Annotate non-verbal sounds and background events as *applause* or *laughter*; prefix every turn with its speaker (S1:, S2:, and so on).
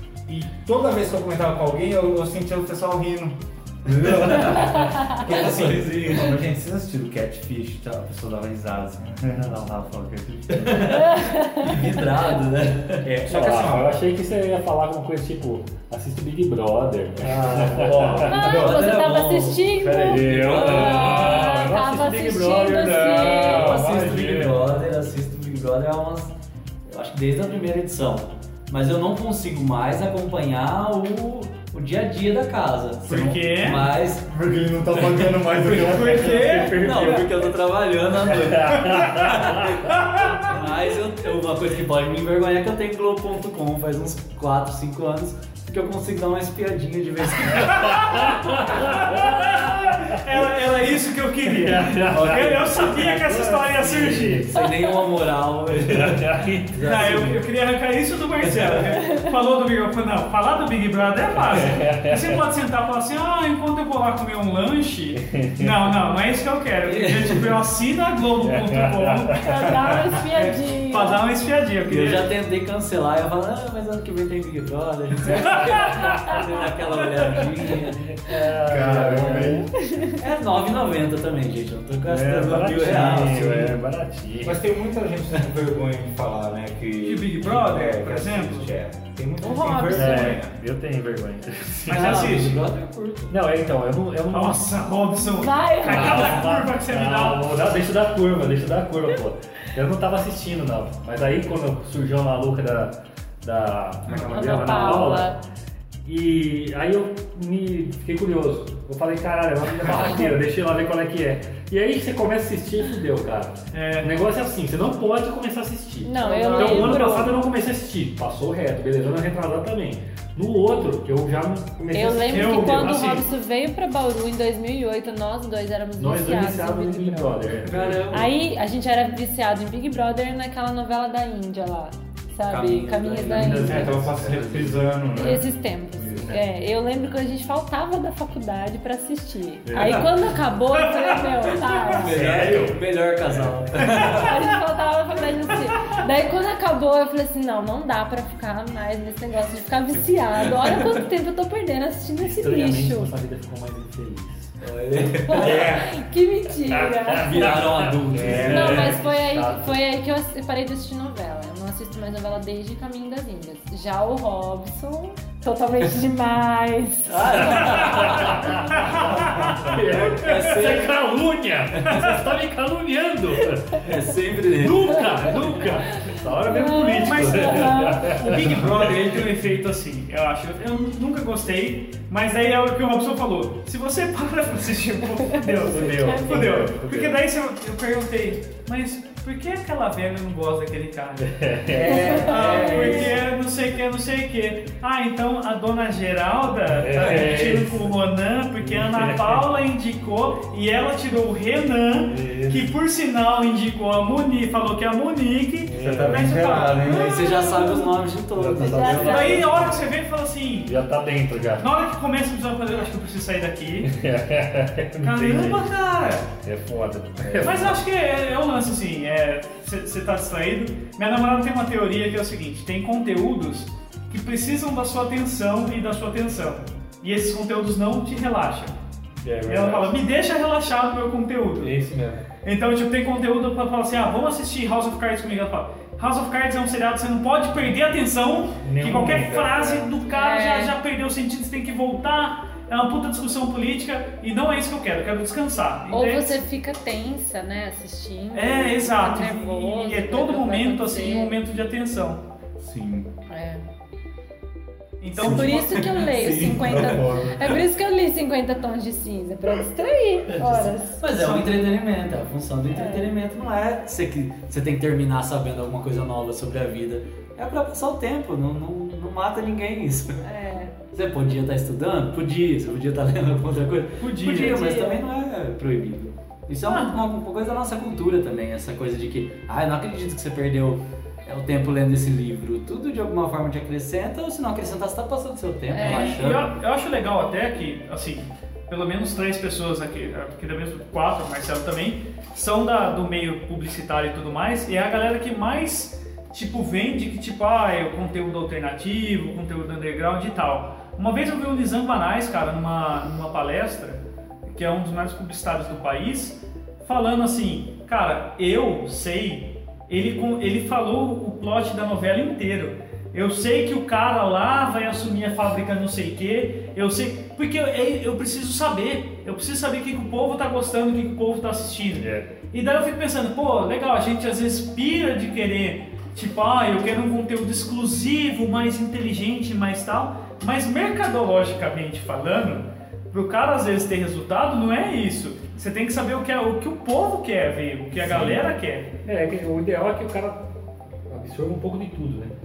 S1: E toda vez que eu comentava com alguém, eu, eu sentia o pessoal rindo. Entendeu? Porque assim, mano, gente, vocês assistiram Catfish? Tá? A pessoa dava risada assim. Ela lá falou Catfish.
S2: Vidrado, né?
S1: É, só
S3: Só
S1: que assim,
S3: eu
S1: ó.
S3: achei que você ia falar alguma coisa tipo, assiste Big Brother.
S4: É.
S5: Ah,
S1: ó,
S5: você
S2: era
S5: tava
S2: bom.
S5: assistindo.
S3: Peraí, eu não,
S5: Ah,
S3: eu não
S5: tava
S3: assisto Big
S5: assistindo, assim.
S3: Brother, não. imagina.
S5: sim.
S2: Eu assisto Big Brother, assisto Big Brother há umas. Eu acho que desde a primeira edição. Mas eu não consigo mais acompanhar o, o dia a dia da casa.
S4: Por quê?
S2: Mas.
S1: Porque ele não tá pagando mais o que eu
S4: Por quê?
S2: Não, porque eu tô trabalhando à
S1: *laughs*
S2: noite. Mas eu, eu- uma coisa que pode me envergonhar é que eu tenho Globo.com faz uns 4, 5 anos, porque eu consigo dar uma espiadinha de vez em quando.
S4: *laughs* Era, era isso que eu
S3: *laughs*
S4: queria. Eu, eu sabia que essa história ia surgir.
S2: Sem nenhuma moral.
S4: *laughs* É. Não, eu, eu queria arrancar isso do Marcelo. né? Falou do Big Brother. Não, falar do Big Brother é fácil. Você pode sentar e falar assim: ah, enquanto eu vou lá comer um lanche. Não, não, não é isso que eu quero. Eu, queria, tipo, eu assino a Globo.com.
S3: *laughs*
S5: Pra dar uma espiadinha.
S4: pra dar uma esfiadinha. porque-
S2: Eu já tentei cancelar, eu falo, ah, mas ano que vem tem Big Brother, a gente vai fazendo aquela olhadinha.
S3: Caramba, hein?
S2: É 9,90 também, gente. Eu tô
S3: É
S2: gastando mil
S4: assim.
S2: reais.
S3: baratinho, é baratinho.
S1: Mas tem muita gente que tem vergonha de falar, né? Que,
S4: Que Big Brother,
S1: é, que
S4: por
S1: assiste,
S4: exemplo?
S1: É. Tem muita
S5: O
S1: gente que tem
S5: Robson.
S1: vergonha.
S3: É, eu tenho vergonha. *laughs*
S4: Mas
S2: Ah,
S4: assiste.
S2: Big Brother eu curto.
S3: Não, é então, eu não. Eu não
S4: Nossa, Robson.
S5: Vai,
S4: Cara,
S5: vai.
S4: cada curva que você me dá.
S3: Não, não, deixa eu dar curva, deixa eu dar curva, pô. Eu não tava assistindo, não. Mas aí quando surgiu a maluca da. da. como é que é o nome dela?
S5: Ana
S3: Ana
S5: Paula.
S3: E aí eu me fiquei curioso. Eu falei, caralho, é uma menina barraqueira, deixa eu lá ver qual é que é. E aí você começa a assistir e fudeu, cara.
S4: É.
S3: O negócio é assim, você não pode começar a assistir.
S5: Não, eu
S3: Então o ano
S5: lembro.
S3: passado eu não comecei a assistir. Passou reto, beleza, ano retrasado também. No outro, eu já comecei a
S5: Eu
S3: assistir.
S5: lembro
S4: Eu-
S5: que quando
S4: eu
S5: o
S3: assim,
S4: assisto.
S5: Robson veio pra Bauru em 2008, nós dois éramos
S3: Nós dois
S5: viciados
S3: iniciados
S5: em
S3: no
S5: Big
S3: Big
S5: Brother.
S3: Brother.
S2: Caramba.
S5: Aí a gente era viciado em Big Brother e naquela novela da Índia lá, sabe?
S2: Caminhos
S5: Caminhos
S2: da
S5: da
S2: Índia.
S5: Índia.
S1: É, tava passando reprisando, né?
S5: Esses tempos. É, eu lembro que a gente faltava da faculdade pra assistir.
S1: É.
S5: Aí quando acabou, eu falei,
S3: *laughs*
S5: meu, tá.
S2: Melhor, melhor casal.
S5: A gente faltava da faculdade pra assistir. Daí quando acabou, eu falei assim, não, não dá pra ficar mais nesse negócio de ficar viciado. Olha quanto tempo eu tô perdendo assistindo esse
S3: Estranhamente,
S5: lixo.
S3: nossa vida ficou mais
S5: *laughs*
S3: infeliz.
S4: É.
S5: que
S4: Tá,
S5: mentira.
S2: Viraram adultos.
S3: É.
S5: Não, mas foi aí, foi aí que eu ass- parei de assistir novela. Eu não assisto mais novela desde Caminho das Índias. Já o Robson,
S4: *laughs*
S5: totalmente demais.
S4: Ah,
S3: É, Isso é calúnia! Você está me caluniando!
S2: É sempre dele.
S3: Nunca, nunca! Essa hora mesmo político.
S4: Mas
S3: né?
S4: *laughs* o Big Brother ele tem um efeito assim, eu acho. Eu nunca gostei, mas aí é o que o Robson falou. Se você *laughs* para pra assistir, pô, fudeu,
S3: Fudeu,
S4: fudeu.
S3: fudeu.
S4: Porque daí se eu, eu perguntei, mas por que aquela velha não gosta daquele
S3: *laughs*
S4: cara?
S3: É.
S4: ah, porque não sei o que, não sei o que. Ah, então a dona Geralda tá
S3: É,
S4: repetindo
S3: é
S4: com o Ronan, porque a Ana
S3: *laughs* É.
S4: Paula indicou e ela tirou o Renan,
S3: Isso.
S4: que por sinal indicou a Monique, falou que é a Monique.
S1: Você tá
S4: Mas
S1: bem
S4: eu falo,
S1: gelado, hein?
S2: Aí Você já sabe os nomes de todos.
S3: tá
S5: Já
S4: e Daí a hora que você vem e fala assim,
S3: Já tá dentro já.
S4: na hora que começa a episódio, eu falo, eu acho que eu preciso sair daqui.
S3: Não tem
S4: Caramba,
S3: jeito.
S4: cara!
S3: É foda.
S4: Mas eu acho que é, é um lance assim, você tá distraído. Minha namorada tem uma teoria que é o seguinte, tem conteúdos que precisam da sua atenção e da sua atenção. E esses conteúdos não te relaxam.
S3: É verdade.
S4: Ela fala, me deixa relaxado meu conteúdo.
S3: É isso mesmo.
S4: Então, tipo, tem conteúdo pra falar assim, ah, vamos assistir House of Cards comigo. Ela fala, House of Cards é um seriado que você não pode perder a atenção,
S3: Nenhum
S4: que qualquer
S3: momento.
S4: frase do cara
S5: É.
S4: já, já perdeu o sentido, você tem que voltar, é uma puta discussão política, e não é isso que eu quero, eu quero descansar.
S5: Ou
S4: E daí-
S5: você fica tensa, né, assistindo.
S4: É, exato.
S5: Fica
S4: E-
S5: nervoso,
S4: e é
S5: vai ver o
S4: todo
S5: que
S4: momento,
S5: vai
S4: assim, um momento de atenção.
S1: Sim.
S5: acontecer. É.
S4: Então,
S5: por
S4: tipo,
S5: isso que eu leio
S1: Sim,
S5: 50...
S1: tá bom.
S5: É por isso que eu li 50 tons de cinza, pra distrair horas.
S2: Mas é um entretenimento, é a função do entretenimento não é você que você tem que terminar sabendo alguma coisa nova sobre a vida. É pra passar o tempo, não, não, não mata ninguém isso.
S5: É.
S2: Você podia estar estudando? Podia, você podia estar *laughs* lendo alguma outra coisa?
S4: Podia. tá Ah.
S2: mas
S5: Podia.
S2: também não é proibido. Isso é uma, uma- uma coisa da nossa cultura também, essa coisa de que, ah, eu não acredito que você perdeu é, o tempo lendo esse livro. Tudo de alguma forma te acrescenta, ou se não acrescentar, você tá passando seu tempo,
S5: É.
S4: E
S2: relaxando.
S4: eu, eu acho legal até que, assim, pelo menos três pessoas aqui, aqui da mesma, quatro, o Marcelo também, são da, do meio publicitário e tudo mais, e é a galera que mais, tipo, vende que, tipo, ah, é o conteúdo alternativo, conteúdo underground e tal. Uma vez eu vi o Nizam Banais, cara, numa, numa palestra, que é um dos maiores publicitários do país, falando assim, cara, eu sei, ele, com- ele falou o plot da novela inteiro. Eu sei que o cara lá vai assumir a fábrica não sei o quê, eu sei, porque eu, eu- eu preciso saber, eu preciso saber o que, que o povo tá gostando, o que, que o povo tá assistindo.
S3: É.
S4: E daí eu fico pensando, pô, legal, a gente às vezes pira de querer, tipo, ah, eu quero um conteúdo exclusivo, mais inteligente, mais tal, mas mercadologicamente falando, pro cara às vezes ter resultado, não é isso. Você tem que saber o que, é, o, que o povo quer ver, o que a galera quer.
S3: É, que o ideal é que o cara absorva um pouco de tudo, né?